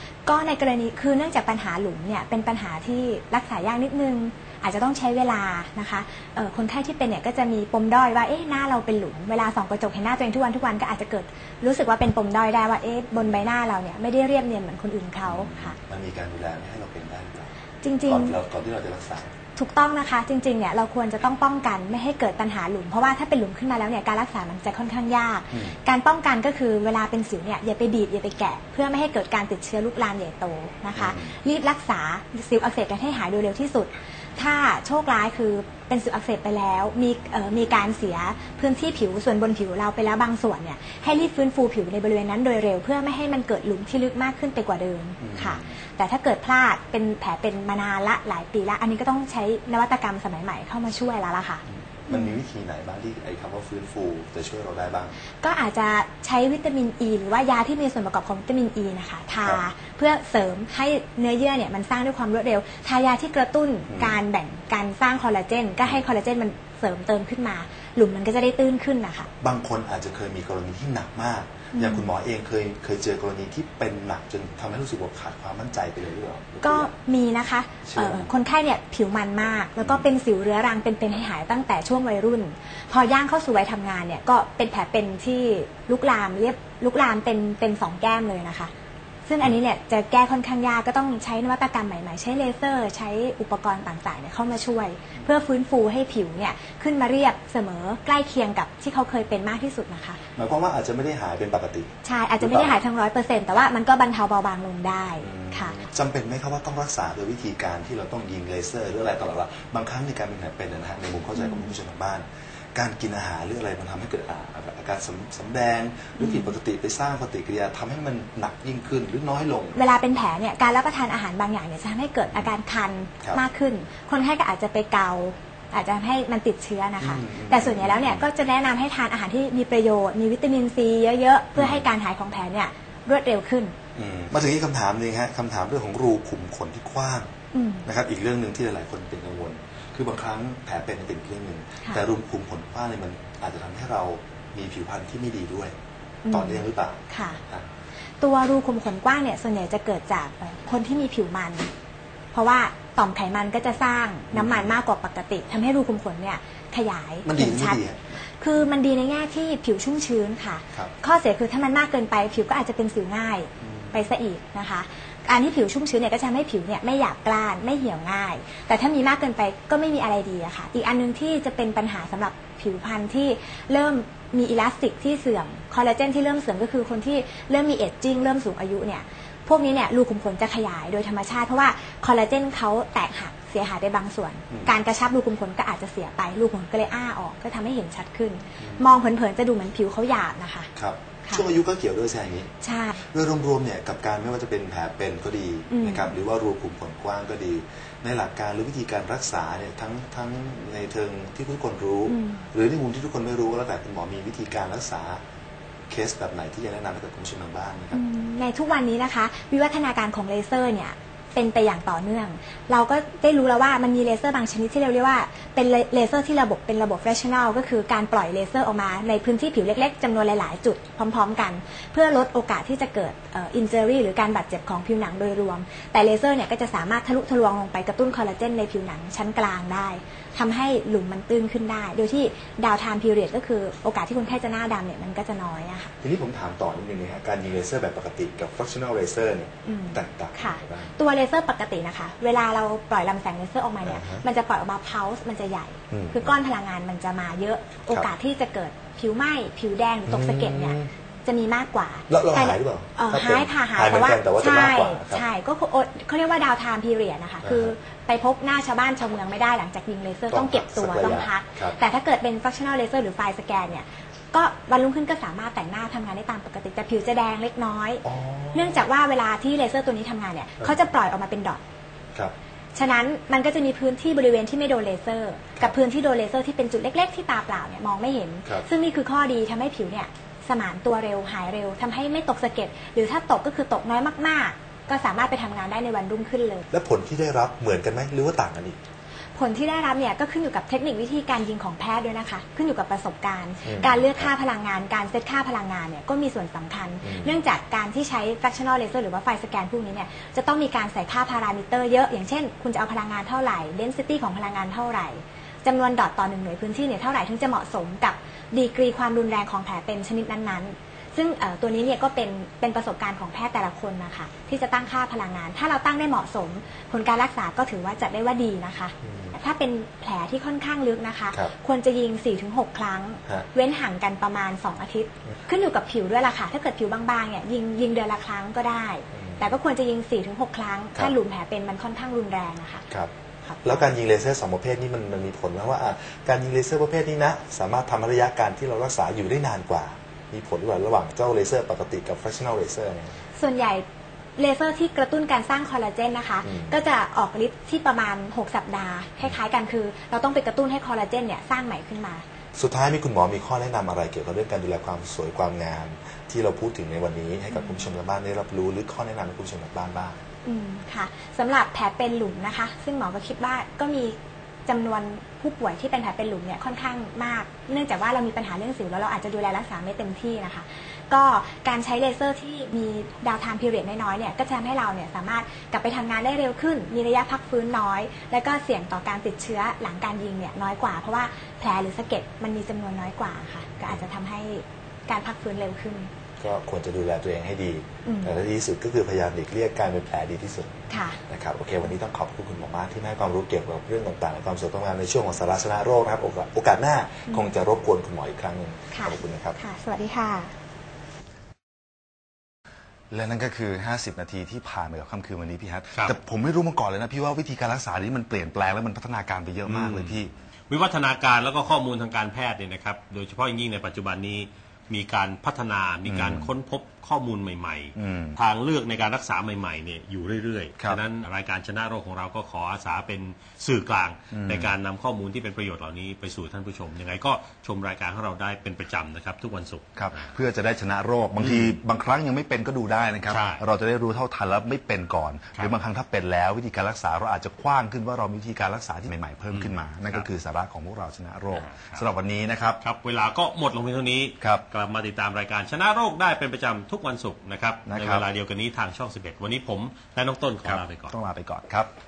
ก็ในกรณีคือเนื่องจากปัญหาหลุมเนี่ยเป็นปัญหาที่รักษายากนิดนึง อาจจะต้องใช้เวลานะคะเอ่อคนไข้ที่เป็นเนี่ยก็จะมีปมด้อยว่าเอ๊ะหน้าเราเป็นหลุมเวลาส่องกระจกเห็นหน้าตัวเองทุกวันทุกวันก็อาจจะเกิดรู้สึกว่าเป็นปมด้อยได้ว่าเอ๊ะบนใบหน้าเราเนี่ยไม่ได้เรียบเนียนเหมือนคนอื่นเขาค่ะมันมีการดูแลไม่ให้เราเป็นได้หรือเปล่าจริงก่อนๆเราก่อนที่เราจะรักษา ถูกต้องนะคะ จริงๆเนี่ยเราควรจะต้องป้องกันไม่ให้เกิดปัญหาหลุม เพราะว่าถ้าเป็นหลุมขึ้นมาแล้วเนี่ยการรักษามันจะค่อนข้างยากอืมการป้องกันก็คือเวลาเป็นสิวเนี่ยอย่าไปบีบอย่าไปแกะ เพื่อไม่ให้เกิดการติดเชื้อลุกลามใหญ่โตนะคะรีบรักษาสิวอักเสบกันให้หายโดยเร็วที่สุด ถ้าโชคร้ายคือเป็นสิวอักเสบไปแล้ว มีเอ่อมีการเสียพื้นที่ผิวส่วนบนผิวเราไปแล้วบางส่วนเนี่ยให้รีบฟื้นฟูผิวในบริเวณนั้นโดยเร็ว เพื่อไม่ให้มันเกิดหลุมที่ลึกมากขึ้นไปกว่าเดิมอืมค่ะ แต่ถ้าเกิดพลาดเป็นแผลเป็นมานานละหลายปีละ อันนี้ก็ต้องใช้นวัตกรรมสมัยใหม่เข้ามาช่วยแล้วล่ะค่ะ มันมีวิธีไหนบ้างที่ไอ้คำว่าฟื้นฟูจะช่วยเราได้บ้าง ก็อาจจะใช้วิตามินอ e, ีหรือว่ายาที่มีส่วนประกอบของวิตามินอ e ีนะคะ ทาครับเพื่อเสริมให้เนื้อเยื่อเนี่ยมันสร้างด้วยความรวดเร็ว ทายาที่กระตุ้นอืม การแบ่งการสร้างคอลลาเจนก็ให้คอลลาเจนมันเสริมเติมขึ้นมา หลุมมันก็จะได้ตื้นขึ้นนะคะบางคนอาจจะเคยมีกรณีที่หนักมากอืมอย่างคุณหมอเองเคยเคยเจอกรณีที่เป็นหนักจนทำให้รู้สึกว่าขาดความมั่นใจไปเลยหรือเปล่าก็มีนะคะเช่นเอ่อคนไข้เนี่ยผิวมันมาก แล้วก็เป็นสิวเรื้อรังเป็นเป็นให้หายตั้งแต่ช่วงวัยรุ่น พอย่างเข้าสู่วัยทำงานเนี่ยก็เป็นแผลเป็นที่ลุกลามเรียบลุกลามเป็นเป็นสองแก้มเลยนะคะ ซึ่งอันนี้เนี่ยจะแก้ค่อนข้างยากก็ต้องใช้นวัตกรรมใหม่ๆ ใช้เลเซอร์ ใช้อุปกรณ์ต่างๆเนี่ยเข้ามาช่วย เพื่อฟื้นฟูให้ผิวเนี่ยขึ้นมาเรียบเสมอใกล้เคียงกับที่เขาเคยเป็นมากที่สุดนะคะ หมายความว่าอาจจะไม่ได้หายเป็นปกติ ใช่ อาจจะไม่ได้หายทั้งร้อยเปอร์เซ็นต์แต่ว่ามันก็บรรเทาเบาบางลงได้ค่ะจำเป็นไหมครับว่าต้องรักษาโดยวิธีการที่เราต้องยิงเลเซอร์หรืออะไรตลอดเวลาบางครั้งในการเป็นแผลเป็นนะฮะในมุมเข้าใจของคุณผู้ชมทางบ้าน การกินอาหารหรืออะไรมันทำให้เกิดอาอาการสำสำแดงหรือผิดปกติไปสร้างปฏิกิริยาทำให้มันหนักยิ่งขึ้นหรือน้อยลง เวลาเป็นแผลเนี่ยการรับประทานอาหารบางอย่างเนี่ยจะทำให้เกิดอาการคันครับมากขึ้น คนไข้ก็อาจจะไปเกาอาจจะทำให้มันติดเชื้อนะคะอืมแต่ส่วนใหญ่แล้วเนี่ยก็จะแนะนำให้ทานอาหารที่มีประโยชน์ มีวิตามินซีเยอะๆ เพื่อให้การหายของแผลเนี่ยรวดเร็วขึ้นอืมมาถึงอีกคำถามหนึงฮะคำถามเรื่องของรูขุมขนที่กว้างอืม นะครับ อีกเรื่องหนึ่งที่หลาย ๆ คนเป็นกังวล คือบางครั้งแผลเป็นเป็นอีกเรื่องหนึ่งค่ะแต่รูขุมขนกว้างเนี่ยมันอาจจะทำให้เรามีผิวพรรณที่ไม่ดีด้วย ต่อเนื่องหรือเปล่าค่ะครับตัวรูขุมขนกว้างเนี่ยส่วนใหญ่จะเกิดจากเอ่อคนที่มีผิวมัน เพราะว่าต่อมไขมันก็จะสร้างน้ำมันมากกว่าปกติทำให้รูขุมขนเนี่ยขยายมันดีเห็หรือชัไม่ดีฮะคือมันดีในแง่ที่ผิวชุ่มชื้นค่ะครับข้อเสียคือถ้ามันมากเกินไป ผิวก็อาจจะเป็นสิวง่ายอืมไปซะอีกนะคะ การที่ผิวชุ่มชื้นเนี่ยก็จะทำให้ผิวเนี่ยไม่หยาบกร้านไม่เหี่ยวง่าย แต่ถ้ามีมากเกินไปก็ไม่มีอะไรดีอะค่ะ อีกอันนึงที่จะเป็นปัญหาสำหรับผิวพรรณที่เริ่มมีอิลาสติกที่เสื่อมคอลลาเจนที่เริ่มเสื่อมก็คือคนที่เริ่มมีเอจจิ้งเริ่มสูงอายุเนี่ยพวกนี้เนี่ยรูขุมขนจะขยายโดยธรรมชาติเพราะว่าคอลลาเจนเขาแตกหักเสียหายไปบางส่วน การกระชับรูขุมขนก็อาจจะเสียไปรูขุมขนก็เลยอ้าออก ก็ทำให้เห็นชัดขึ้น มองเผินๆจะดูเหมือนผิวเขาหยาบนะคะ ครับค่ะ ช่วงอายุก็เกี่ยวด้วยใช่ไหมอย่างนี้ใช่โดยรวมๆเนี่ยกับการไม่ว่าจะเป็นแผลเป็นก็ดีอืมนะครับหรือว่ารูขุมขนกว้างก็ดี ในหลักการหรือวิธีการรักษาเนี่ยทั้งทั้งในเทิงที่ทุกคนรู้อืมหรือในมุมที่ทุกคนไม่รู้ก็แล้วแต่คุณหมอมีวิธีการรักษาเคสแบบไหนที่จะแนะนำให้กับคุณผู้ชมทางบ้านนะครับอืมในทุกวันนี้นะคะ วิวัฒนาการของเลเซอร์เนี่ย เป็นไปอย่างต่อเนื่อง เราก็ได้รู้แล้วว่ามันมีเลเซอร์บางชนิดที่เราเรียกว่าเป็นเลเลเซอร์ที่ระบบเป็นระบบ fractional ก็คือการปล่อยเลเซอร์ออกมาในพื้นที่ผิวเล็กๆจำนวนหลาย ๆ จุดพร้อม ๆ กัน เพื่อลดโอกาสที่จะเกิดอินเจอรี่อ injury หรือการบาดเจ็บของผิวหนังโดยรวม แต่เลเซอร์เนี่ยก็จะสามารถทะลุทะลวงลงไปกระตุ้นคอลลาเจนในผิวหนังชั้นกลางได้ทำให้หลุมมันตื้นขึ้นได้ โดยที่ดาว time period ก็คือโอกาสที่คนไข้จะหน้าดำเนี่ยมันก็จะน้อยอะค่ะทีนี้ผมถามต่อนิดนึงนะฮะการยิงเลเซอร์แบบปกติกับ fractional laser เนี่ยอืมแตกต่างกันค่ะยังไงบ้างตัวเลเซอร์ปกตินะคะ เวลาเราปล่อยลำแสงเลเซอร์ออกมาเนี่ย อ่าฮะมันจะปล่อยออกมาเพาส์มันจะใหญ่ อืมคือก้อนพลังงานมันจะมาเยอะ โอกาสที่จะเกิดผิวไหม้ ผิวแดงหรือตกสะเก็ดเนี่ยอืมจะมีมากกว่าแล้วเราแต่หายหรือเปล่าเออถ้าเป็นหายค่ะหายหายเหมือนกันแต่ว่าจะใช่มากกว่าครับใช่ก็คือโอเขาเรียกว่าดาวไทม์พีเรียดนะคะ อ่าฮะคือไปพบหน้าชาวบ้านชาวเมืองไม่ได้หลังจากยิงเลเซอร์ต้ต้อองงเก็บตัวสักระยะต้องพัก ครับ แต่ถ้าเกิดเป็น fractional laser หรือไฟสแกนเนี่ย ก็วันรุ่งขึ้นก็สามารถแต่งหน้าทำงานได้ตามปกติแต่ผิวจะแดงเล็กน้อย อ๋อ เนื่องจากว่าเวลาที่เลเซอร์ตัวนี้ทำงานเนี่ยเขาจะปล่อยออกมาเป็นดอทครับ ฉะนั้นมันก็จะมีพื้นที่บริเวณที่ไม่โดนเลเซอร์ กับพื้นที่โดนเลเซอร์ที่เป็นจุดเล็ก ๆ ที่ตาเปล่าเนี่ยมองไม่เห็น ครับ ซึ่งนี่คือข้อดีทำให้ผิวเนี่ยสมานตัวเร็วหายเร็วทำให้ไม่ตกสะเก็ดหรือถ้าตกก็คือตกน้อยมาก ๆ ก็สามารถไปทำงานได้ในวันรุ่งขึ้นเลย และผลที่ได้รับเหมือนกันไหมหรือว่าต่างกันอีกผ ลที่ได้รับเนี่ยก็ขึ้นอยู่กับเทคนิควิธีการยิงของแพทย์ด้วยนะคะ ขึ้นอยู่กับประสบการณ์ อืมการเลือกค่าพลังงาน การเซตค่าพลังงานเนี่ยก็มีส่วนสำคัญ อืม เนื่องจากการที่ใช้ fractional laser หรือว่าไฟสแกนพวกนี้เนี่ยจะต้องมีการใส่ค่าพารามิเตอร์เยอะ อย่างเช่น คุณจะเอาพลังงานเท่าไหร่ density ของพลังงานเท่าไหร่จำนวนดอทต่อหนึ่งหน่วยพื้นที่เนี่ยเท่าไหร่ถึงจะเหมาะสมกับดีกรีความรุนแรงของแผลเป็นชนิดนั้นๆ ซึ่งเอ่อตัวนี้เนี่ยก็เป็นเป็นประสบการณ์ของแพทย์แต่ละคนนะคะที่จะตั้งค่าพลังงาน ถ้าเราตั้งได้เหมาะสม ผลการรักษาก็ถือว่าจัดได้ว่าดีนะคะอืมถ้าเป็นแผลที่ค่อนข้างลึกนะคะครับควรจะยิง 4-6 ครั้งฮะเว้นห่างกันประมาณ 2 อาทิตย์ ขึ้นอยู่กับผิวด้วยล่ะค่ะ ถ้าเกิดผิวบางๆเนี่ยยิงยิงเดือนละครั้งก็ได้อืมแต่ก็ควรจะยิง 4-6 ครั้งครับถ้าหลุมแผลเป็นมันค่อนข้างรุนแรงนะคะครับครับแล้วการยิงเลเซอร์สองประเภทนี้มันมันมีผลไหมว่าอะการยิงเลเซอร์ประเภทนี้นะ สามารถทำให้ระยะการที่เรารักษาอยู่ได้นานกว่า มีผลกว่าระหว่างเจ้าเลเซอร์ปกติกับ fractional laser เนี่ย ส่วนใหญ่เลเซอร์ที่กระตุ้นการสร้างคอลลาเจนนะคะ อืม ก็จะออกฤทธิ์ที่ประมาณ 6 สัปดาห์คล้ายๆกันคือ เราต้องไปกระตุ้นให้คอลลาเจนเนี่ยสร้างใหม่ขึ้นมา สุดท้ายมีคุณหมอมีข้อแนะนำอะไรเกี่ยวกับเรื่องการดูแลความสวยความงาม ที่เราพูดถึงในวันนี้ให้กับคุณผู้ชมทางบ้านได้รับรู้หรือข้อแนะนำให้คุณผู้ชมทางบ้านบ้าง อืมค่ะสำหรับแผลเป็นหลุมนะคะ ซึ่งหมอก็คิดว่าก็มี จำนวนผู้ป่วยที่เป็นแผลเป็นหลุมเนี่ยค่อนข้างมาก เนื่องจากว่าเรามีปัญหาเรื่องสิวแล้วเราอาจจะดูแลรักษาไม่เต็มที่นะคะ ก็การใช้เลเซอร์ที่มีดาวไทม์พีเรียดน้อยๆเนี่ยก็จะทำให้เราเนี่ยสามารถกลับไปทำงานได้เร็วขึ้น มีระยะพักฟื้นน้อย แล้วก็เสี่ยงต่อการติดเชื้อหลังการยิงเนี่ยน้อยกว่า เพราะว่าแผลหรือสะเก็ดมันมีจำนวนน้อยกว่าค่ะ ก็อาจจะทำให้การพักฟื้นเร็วขึ้น ก็ควรจะดูแลตัวเองให้ดีอืมแต่ที่ดีที่สุดก็คือพยายามหลีกเลี่ยงการเป็นแผลดีที่สุดค่ะนะครับโอเค วันนี้ต้องขอบคุณคุณหมอมาที่ให้ความรู้เกี่ยวกับเรื่องต่างๆในความสวยความงามในช่วงของสาระชนะโรคนะครับโอกาสโอกาสหน้าคงจะรบกวนคุณหมออีกครั้งหนึ่งค่ะขอบคุณนะครับค่ะสวัสดีค่ะ และนั่นก็คือ 50 นาทีที่ผ่านไปกับค่ำคืนวันนี้พี่ฮัทครับแต่ผมไม่รู้มาก่อนเลยนะพี่ว่าวิธีการรักษานี้มันเปลี่ยนแปลงและมันพัฒนาการไปเยอะมากเลยพี่วิวัฒนาการแล้วก็ข้อมูลทางการแพทย์เนี่ยนะครับ โดยเฉพาะอย่างยิ่งในปัจจุบันนี้ มีการพัฒนามีการค้นพบ ข้อมูลใหม่อืมทางเลือกในการรักษาใหม่ๆเนี่ยอยู่เรื่อยครับๆฉะนั้นรายการชนะโรคของเราก็ขออาสาเป็นสื่อกลาง ในการนำข้อมูลที่เป็นประโยชน์เหล่านี้ไปสู่ท่านผู้ชม ยังไงก็ชมรายการของเราได้เป็นประจำนะครับทุกวันศุกร์ครับเพื่อจะได้ชนะโรคบางทีบางครั้งยังไม่เป็นก็ดูได้นะครับใช่เราจะได้รู้เท่าทันแล้วไม่เป็นก่อน หรือบางครั้งถ้าเป็นแล้ววิธีการรักษาเราอาจจะกว้างขึ้นว่าเรามีวิธีการรักษาที่ใหม่ๆเพิ่มขึ้นมา นั่นก็คือสาระของพวกเราชนะโรคครับสำหรับวันนี้นะครับครับเวลาก็หมดลงเพียงเท่านี้ครับกลับมาติดตามรายการชนะโรคได้เป็นประจำทุกวันศุกร์นะครับนะในครับเวลาเดียวกันนี้ทางช่อง 11 วันนี้ผมและน้องต้นขอลาไปก่อน ต้องลาไปก่อนครับ